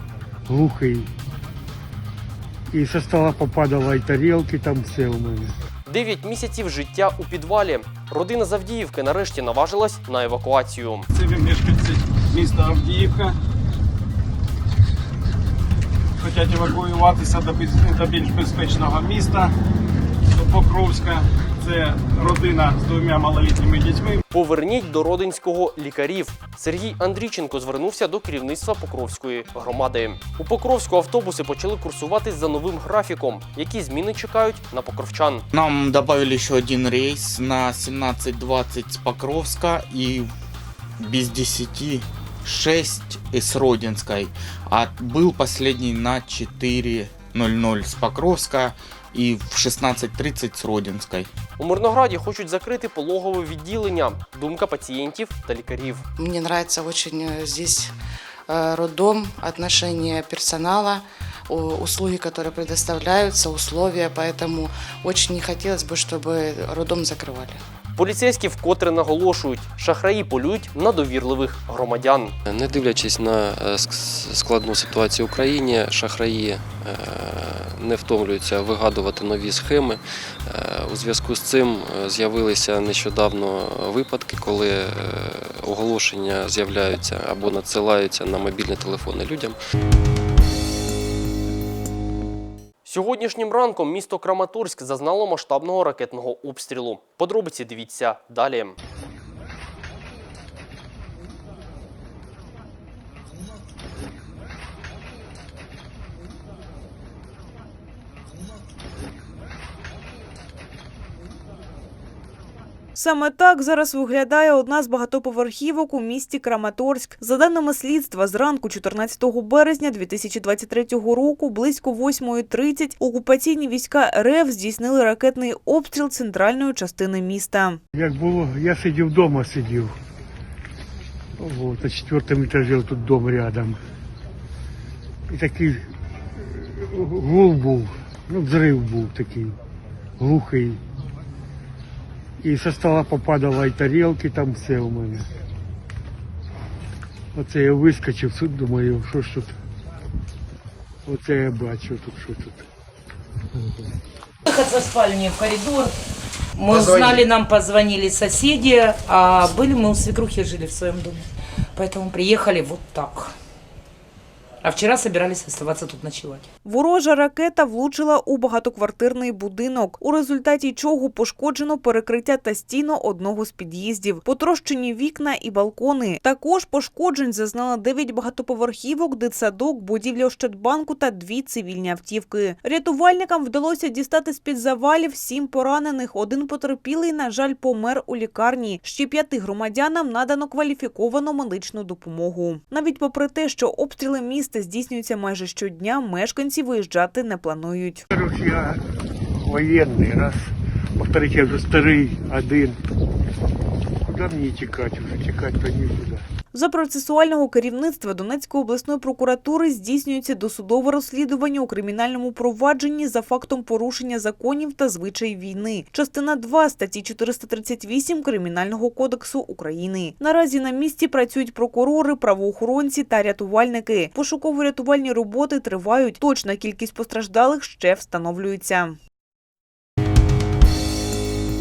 глухий. І со стола попадала і тарілки, там все у мене. Дев'ять місяців життя у підвалі. Родина Завдіївки нарешті наважилась на евакуацію. Це мешканці міста Авдіївка. Хочуть евакуюватися до, більш- безпечного міста, Покровська. Це родина з двома малолітніми дітьми. Поверніть до родинського лікарів. Сергій Андрійченко звернувся до керівництва Покровської громади. У Покровську автобуси почали курсуватись за новим графіком. Які зміни чекають на покровчан? Нам добавили еще один рейс на 17.20 с Покровска и без 10 6 с Родинской. А был последний на 4.00 с Покровска і в 16.30 з Родінської. У Мирнограді хочуть закрити пологове відділення. Думка пацієнтів та лікарів. Мені подобається дуже здесь е, родом отношення персонала, услуги, которые предоставляются, условия, поэтому очень не хотелось бы, чтобы роддом закрывали. Поліцейські вкотре наголошують, шахраї полюють на довірливих громадян. Не дивлячись на е, складну ситуацію в Україні, шахраї е, не втомлюються вигадувати нові схеми. Е, У зв'язку з цим з'явилися нещодавно випадки, коли оголошення з'являються або надсилаються на мобільні телефони людям. Сьогоднішнім ранком місто Краматорськ зазнало масштабного ракетного обстрілу. Подробиці дивіться далі. Саме так зараз виглядає одна з багатоповерхівок у місті Краматорськ. За даними слідства, зранку 14 березня 2023 року, близько 8.30, окупаційні війська РФ здійснили ракетний обстріл центральної частини міста. Як було, я сидів вдома, сидів. Вот, на четвертому етажі тут дом рядом. І такий е, гул був, ну взрив був такий, глухий. И со стола попадала и тарелки там все у меня. Вот я выскочил тут, думаю, что ж тут. Вот я бачу тут, что тут. Выход со спальни в коридор. Мы узнали, нам позвонили соседи, а были мы у свекрухи жили в своем доме. Поэтому приехали вот так. А вчера собирались оставаться тут ночевать. Ворожа ракета влучила у багатоквартирний будинок, у результаті чого пошкоджено перекриття та стіну одного з під'їздів, потрощені вікна і балкони. Також пошкоджень зазнали 9 багатоповерхівок, дитсадок, будівля Ощадбанку та дві цивільні автівки. Рятувальникам вдалося дістати з-під завалів сім поранених. Один потерпілий, на жаль, помер у лікарні. Ще п'яти громадянам надано кваліфіковану медичну допомогу. Навіть попри те, що обстріли міста здійснюється майже щодня. Мешканці виїжджати не планують. Я воєнний раз повторюсь, я вже старий один. Куди мені тікати? Вже тікати то нікуди. За процесуального керівництва Донецької обласної прокуратури здійснюється досудове розслідування у кримінальному провадженні за фактом порушення законів та звичаїв війни. Частина 2 статті 438 Кримінального кодексу України. Наразі на місці працюють прокурори, правоохоронці та рятувальники. Пошуково-рятувальні роботи тривають. Точна кількість постраждалих ще встановлюється.